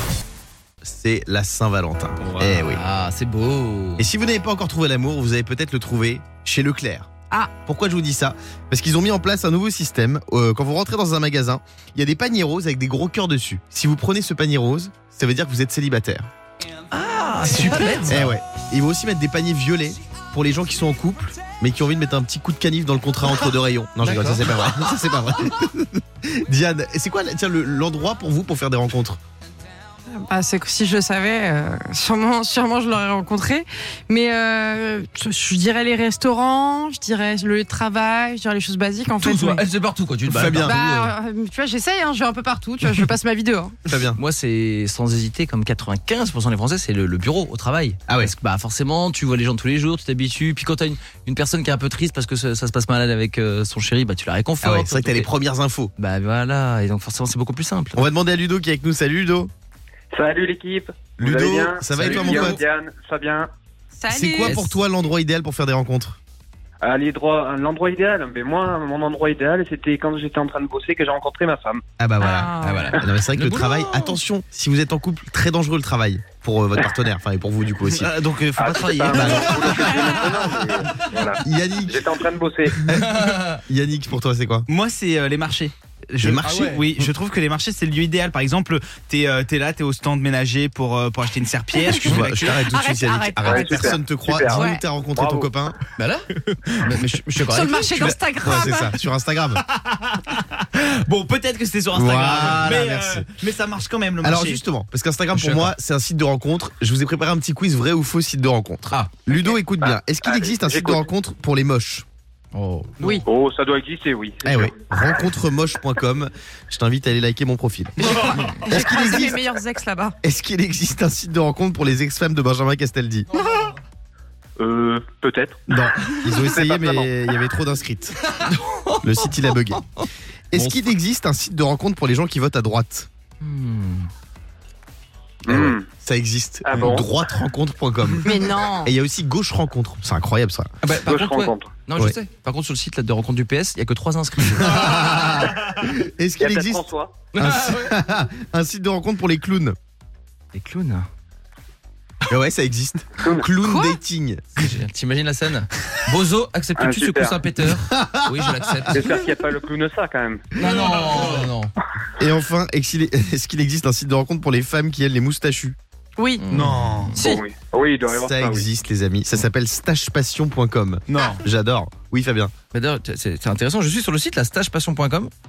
c'est la Saint-Valentin. Eh oui. Ah, c'est beau. Et si vous n'avez pas encore trouvé l'amour, vous allez peut-être le trouver chez Leclerc. Ah. Pourquoi je vous dis ça Parce qu'ils ont mis en place un nouveau système. Euh, quand vous rentrez dans un magasin, il y a des paniers roses avec des gros cœurs dessus. Si vous prenez ce panier rose, ça veut dire que vous êtes célibataire. Ah, super. Eh ouais. Et ils vont aussi mettre des paniers violets pour les gens qui sont en couple, mais qui ont envie de mettre un petit coup de canif dans le contrat entre deux rayons. Non, je rigole, ça c'est pas vrai. Ça c'est pas vrai. Diane, c'est quoi la- tiens, le- l'endroit pour vous pour faire des rencontres Bah, c'est que si je le savais, euh, sûrement, sûrement je l'aurais rencontré. Mais euh, je, je dirais les restaurants, je dirais le travail, je dirais les choses basiques en Tout, fait. toi. mais- Elle, c'est partout, quoi. Tu te Bah, balades bien. partout, euh. Bah, euh, tu vois, j'essaye, hein, je vais un peu partout, tu vois, je passe ma vidéo. hein. Très bien. Moi, c'est sans hésiter, comme 95% des Français, c'est le, le bureau au travail. Ah ouais. Parce que bah, forcément, tu vois les gens tous les jours, tu t'habitues. Puis quand t'as une, une personne qui est un peu triste parce que ça, ça se passe mal avec euh, son chéri, bah, tu la Ah réconfortes. ouais, c'est vrai que t'as les premières infos. Bah voilà, et donc forcément, c'est beaucoup plus simple. On va demander à Ludo qui est avec nous. Salut Ludo. Salut l'équipe. Vous Ludo, allez bien ça va et Salut toi, mon Guillaume, pote Diane, Fabien. C'est Salut. quoi pour toi l'endroit idéal pour faire des rencontres Ah, les droits- L'endroit idéal, mais moi, mon endroit idéal, c'était quand j'étais en train de bosser que j'ai rencontré ma femme. Ah bah voilà. Ah. Ah voilà. Non, mais c'est vrai que le, Le boulot. travail, attention, si vous êtes en couple, très dangereux le travail pour euh, votre partenaire, enfin et pour vous du coup aussi. donc, faut Ah, c'est pas bah un non. boulot que je fais maintenant, mais voilà. Yannick, J'étais en train de bosser. Yannick pour toi c'est quoi Moi, c'est euh, les marchés. Je, Les marchés Ah ouais. Oui, je trouve que les marchés, c'est le lieu idéal. Par exemple, t'es euh, t'es là, t'es au stand ménager pour, euh, pour acheter une serpillère. Je vois, je t'arrête tout de Arrête, suite Yannick. arrête, Arrête, arrête. personne te croit. Super. Dis-nous Ouais. que t'as rencontré ton Bravo. copain. Bah là mais, mais je, je suis d'accord avec Sur toi, le marché tu vas- Ouais, d'Instagram. c'est ça, sur Instagram. Bon, peut-être que c'était sur Instagram. Voilà, mais, euh, merci. mais ça marche quand même, le marché. Alors justement, parce qu'Instagram Je suis pour moi c'est un site de rencontre, je vous ai préparé un petit quiz vrai ou faux site de rencontre. Ah. Ludo écoute bien, est-ce qu'il Bah, Allez, existe un site de j'écoute. rencontre pour les moches Oh. Oui. Oh, ça doit exister, oui. c'est Eh sûr. oui, rencontremoche.com, je t'invite à aller liker mon profil. Est-ce qu'il C'est les existe meilleurs ex là-bas. Est-ce qu'il existe un site de rencontre pour les ex-femmes de Benjamin Castaldi Euh, peut-être. Non, ils ont essayé pas vraiment. mais il y avait trop d'inscrites. Le site il a bugué. Est-ce qu'il existe un site de rencontre pour les gens qui votent à droite Hmm. Eh ouais. Hmm. Ça existe. Ah bon Droiterencontre.com. Mais non. Et il y a aussi gauche rencontre. C'est incroyable ça. Ah bah, par Gauche contre, ouais. rencontre. Non, Ouais. je sais. Par contre, sur le site là, de rencontre du PS, il y a que 3 inscrits. Est-ce Il y qu'il a peut-être existe François. un, Ah, un site de rencontre pour les clowns Les clowns. Eh Ouais, ça existe. Clown Quoi dating. C'est génial. T'imagines la scène Bozo, acceptes-tu Ah, ce super. coussin péteur Oui, je l'accepte. J'espère qu'il n'y a pas le clown ça, quand même. Non, non, non, non. Et enfin, est-ce qu'il est-ce qu'il existe un site de rencontre pour les femmes qui aiment les moustachus Oui. Hmm. Non, Si. Bon, oui. oui, il doit y avoir ça. Ça oui. existe, les amis. Ça s'appelle stachepassion.com. non. J'adore. Oui, Fabien. Mais Bah, d'ailleurs, c'est- c'est intéressant. Je suis sur le site, la stagepassion.com.